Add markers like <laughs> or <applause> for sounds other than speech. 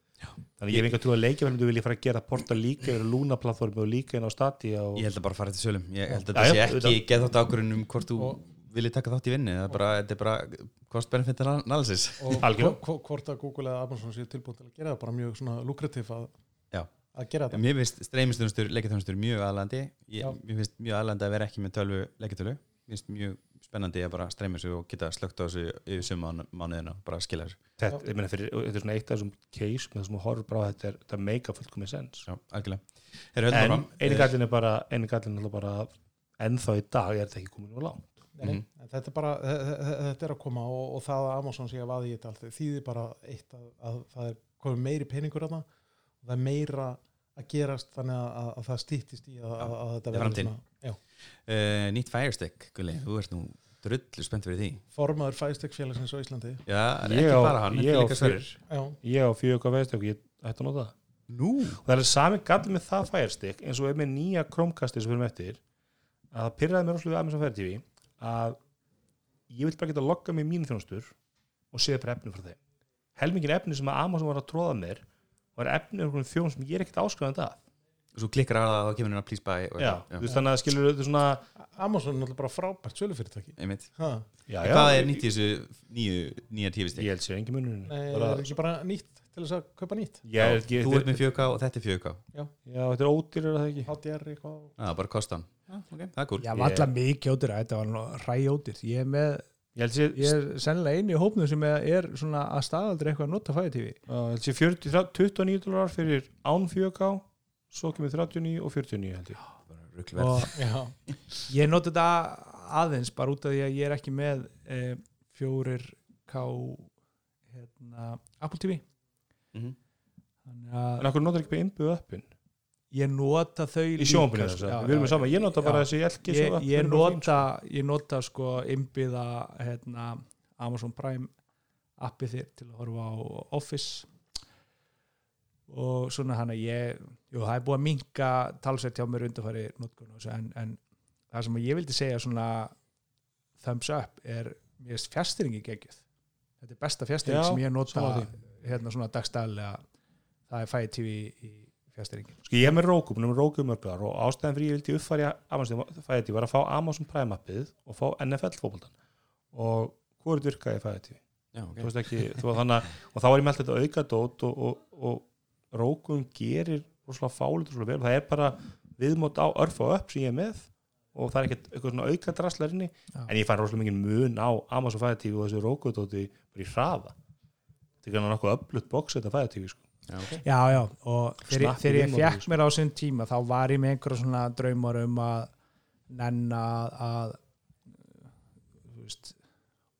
Já. þannig ég hef enga trú að leikjafælundu vilja fara að gera porta líka yfir Luna plattformið og líka inn á Stadia og ég held að bara fara eftir sölum. Ég held að þetta já, sé ekki geð þátt ákvörðun um hvort þú Og- viljið taka þátt í vinni það er bara, þetta er bara cost benefit analysis. Og <laughs> hvort að Google eða Amazon séu tilbúin til að gera það bara mjög svona lukrativ að, að gera þetta? Mér finnst streymistunastur leikjarþjónustur mjög aðlandi ég, mér finnst mjög aðlandi að vera ekki með tölvu leikjartölu mér finnst mjög spennandi að bara streyma þessu og geta slögt á þessu yfir suma mánuðina og bara skila þessu. Þetta, ég meina fyrir, þetta er svona eitt af þessum case með þessum horfur bara á þetta er, þetta meika fullkomið sens Já, algjörlega. En eini gallin er bara eini gallin er bara að ennþá í dag er þetta ekki komið nú langt Nei, Mhm. en þetta er bara þe- þe- þetta er að koma og, og það að Amazon sé að vaði í þetta allt þýðir bara eitt að, að það er komið meiri peningur þarna og það er meira að gerast þannig að, að, að það stýttist í að, að, að þetta Það er verður uh, Nýtt Firestick, Gulli, þú ert nú drullu spennt fyrir því. Formaður fæstekfélagsins á Íslandi. Já, Ég ekki á- bara hann, ég þetta á er líka já, ég á fjögur ekki, ég ætti að nota það. Nú, og það er sami gall með það færstik eins og er með nýja Chromecasti sem við erum eftir að það pyrraði mér við Amazon Fire TV að ég vil bara geta að logga mig í mínu þjónustur og séð bara efni frá þeim. Helmingin efni sem að Amazon var að tróða mér var efni um þjónum sem ég er ekkert áskrifandi að svo klikkar að það þá kemur hann að please buy og já, veist þannig að skilur þetta svona Amazon er náttúrulega bara frábært sölufyrirtæki. Já, Hvað er nýtt í þessu nýju, nýja ég tífistik? held sér engin munur Nei, bara, er ekki bara nýtt til þess að kaupa nýtt? Ég, er ekki, Þú ert með 4K og þetta er 4K já, þetta er ódýrar er það ekki? HDR eitthvað. Já, bara kostan Já, ok, það er cool. Já, var alltaf mikið ódýr þetta var nú ræjódýr ég er með, ég held sér, ég er sennilega eini í hópnum sem er, svona að staðaldri eitthvað að nota Fire TV Já, ég held sér 40, 29 dólarar fyrir án 4K svo kemur 39 og 49 held ég. Og <laughs> ég nota þetta aðeins bara út af því að ég er ekki með e, 4K hérna, Apple TV Mhm. þannig en að okkur notar ekki bara innbyggðu appin ég nota þau í líka, sjónbyrju sko. já, ég nota bara já. þessi LG ég, ég nota ég nota sko innbyða hérna, Amazon Prime appið þér til að horfa á Office. Og svona hann að ég jú, það er búið að minka talsveit hjá mér undarfæri en, en það sem ég vildi segja svona thumbs up er mér fjastringi geggjuð. Þetta er besta fjastring sem ég nota sammála hérna svona dagstæðlega það er Fire TV í, í fjastýringi Sko ég er með með Roku í mörglar og ástæðan fyrir ég vildi uppfæri Amazon fæði var að fá Amazon Prime appið og fá NFL fótboltan og hvort virkaði fæði TV Já, þú ok. veist ekki, þannig og þá var ég með allt þetta aukadót og, og, og Roku gerir rosalega fálit rosalega vel og það er bara viðmót á örf og upp sem ég er með og það er ekkert eitthvað svona auka drastlerinni Já. en ég fann rosalega mikið mun á Amazon TV og þessu Roku-dóti bara í hraða þetta er kannan nokkuð öflutt box þetta TV sko. Já, ok. Já, já, og þegar, þegar ég viðmóti, fekk mér á sinn tíma þá var ég með einhverja svona draumar um að nenna að þú veist